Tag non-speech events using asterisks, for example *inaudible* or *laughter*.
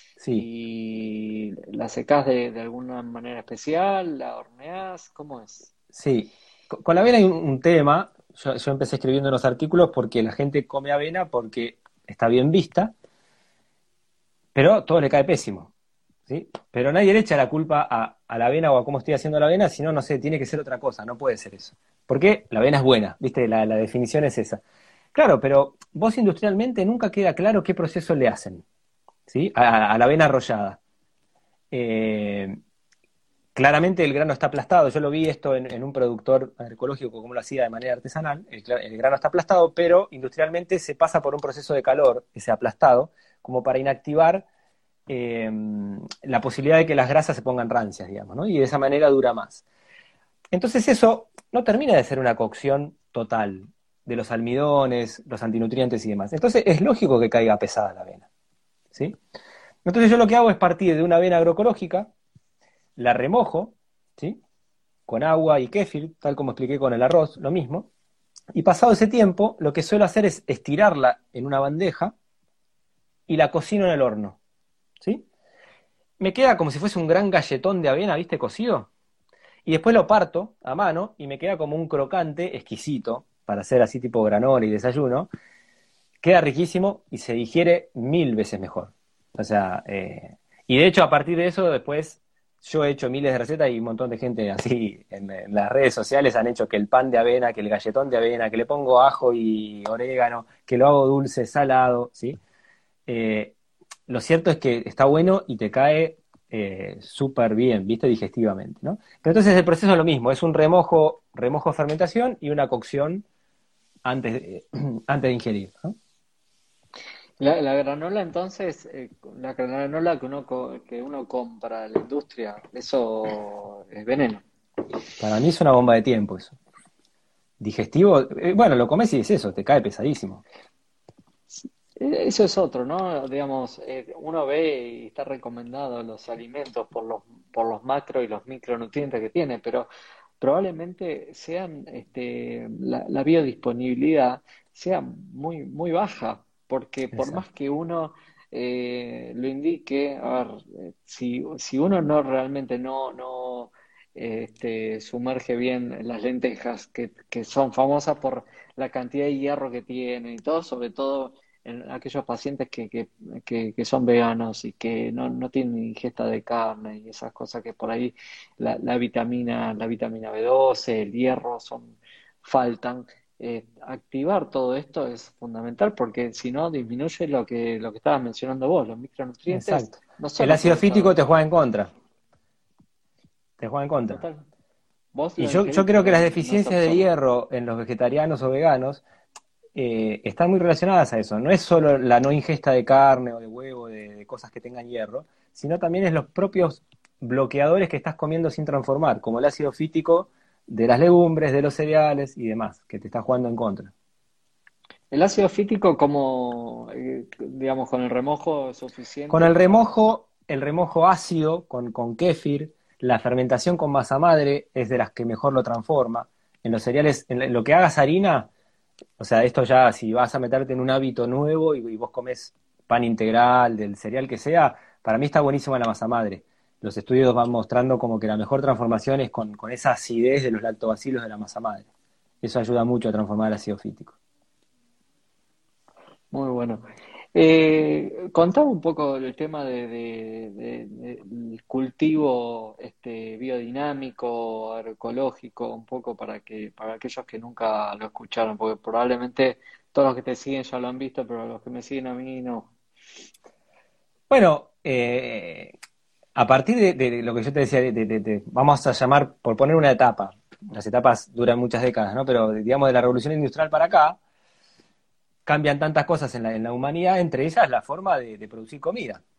Sí. y la secás de, de alguna manera especial, la horneás, ¿cómo es? Sí, Co- con la avena hay un, un tema. Yo, yo empecé escribiendo unos artículos porque la gente come avena porque está bien vista, pero todo le cae pésimo, ¿sí? Pero nadie le echa la culpa a, a la avena o a cómo estoy haciendo la avena, sino, no sé, tiene que ser otra cosa, no puede ser eso. Porque la avena es buena, ¿viste? La, la definición es esa. Claro, pero vos industrialmente nunca queda claro qué proceso le hacen, ¿sí? A, la avena arrollada. Eh, Claramente el grano está aplastado. Yo lo vi esto en, un productor agroecológico, como lo hacía de manera artesanal. El grano está aplastado, pero industrialmente se pasa por un proceso de calor, ese aplastado, como para inactivar eh, la posibilidad de que las grasas se pongan rancias, digamos, ¿no? Y de esa manera dura más. Entonces eso no termina de ser una cocción total de los almidones, los antinutrientes y demás. Entonces es lógico que caiga pesada la avena, ¿sí? Entonces yo lo que hago es partir de una avena agroecológica, la remojo, ¿sí? Con agua y kéfir, tal como expliqué con el arroz, lo mismo. Y pasado ese tiempo, lo que suelo hacer es estirarla en una bandeja y la cocino en el horno, ¿sí? Me queda como si fuese un gran galletón de avena, ¿viste? Cocido. Y después lo parto a mano y me queda como un crocante exquisito para hacer así tipo granola y desayuno. Queda riquísimo y se digiere mil veces mejor. O sea, eh, y de hecho a partir de eso después yo he hecho miles de recetas y un montón de gente así en, las redes sociales han hecho que el pan de avena, que el galletón de avena, que le pongo ajo y orégano, que lo hago dulce, salado, ¿sí? Eh, lo cierto es que está bueno y te cae eh, súper bien, ¿viste? Digestivamente, ¿no? Pero entonces el proceso es lo mismo, es un remojo, remojo de fermentación y una cocción antes de, *clears throat* antes de ingerir, ¿no? La, la granola entonces, eh, la granola que uno, co- que uno compra en la industria, eso es veneno. Para mí es una bomba de tiempo eso. Digestivo, eh, bueno, lo comes y es eso, te cae pesadísimo. Eh, Eso es otro, ¿no? Digamos, eh, uno ve y está recomendado los alimentos por los, por los macro y los micronutrientes que tiene, pero probablemente sean, este, la, la biodisponibilidad sea muy, muy baja, porque por más que uno eh, lo indique, a ver, eh, si, si uno no realmente no, no este, sumerge bien las lentejas, que, que son famosas por la cantidad de hierro que tienen y todo, sobre todo en aquellos pacientes que, que, que, que son veganos y que no, no tienen ingesta de carne y esas cosas que por ahí la, la vitamina, la vitamina B12, el hierro son, faltan. Eh, activar todo esto es fundamental porque si no disminuye lo que, lo que estabas mencionando vos, los micronutrientes Exacto. no El ácido fítico te juega en contra, te juega en contra. total. Vos Y yo, yo creo que las no deficiencias de hierro en los vegetarianos o veganos eh, están muy relacionadas a eso. No es solo la no ingesta de carne o de huevo, de, de cosas que tengan hierro, sino también es los propios bloqueadores que estás comiendo sin transformar, como el ácido fítico de las legumbres, de los cereales y demás, que te está jugando en contra. El ácido fítico como, eh, digamos, con el remojo Con suficiente el para... remojo, el remojo ácido con, con kéfir, la fermentación con masa madre es de las que mejor lo transforma. En los cereales, en lo que hagas harina, o sea, esto ya, si vas a meterte en un hábito nuevo y, vos comes pan integral, del cereal que sea, para mí está buenísima la masa madre. Los estudios van mostrando como que la mejor transformación es con, con esa acidez de los lactobacilos de la masa madre. Eso ayuda mucho a transformar el ácido fítico. Muy bueno. Eh, contame un poco el tema de, de- de- de- del cultivo este, biodinámico, agroecológico, un poco para que, para aquellos que nunca lo escucharon, porque probablemente todos los que te siguen ya lo han visto, pero los que me siguen a mí no. Bueno, eh, a partir de, lo que yo te decía, de, vamos a llamar, por poner una etapa, las etapas duran muchas décadas, ¿no? Pero digamos de la revolución industrial para acá, cambian tantas cosas en la, en la humanidad, entre ellas la forma de, producir comida.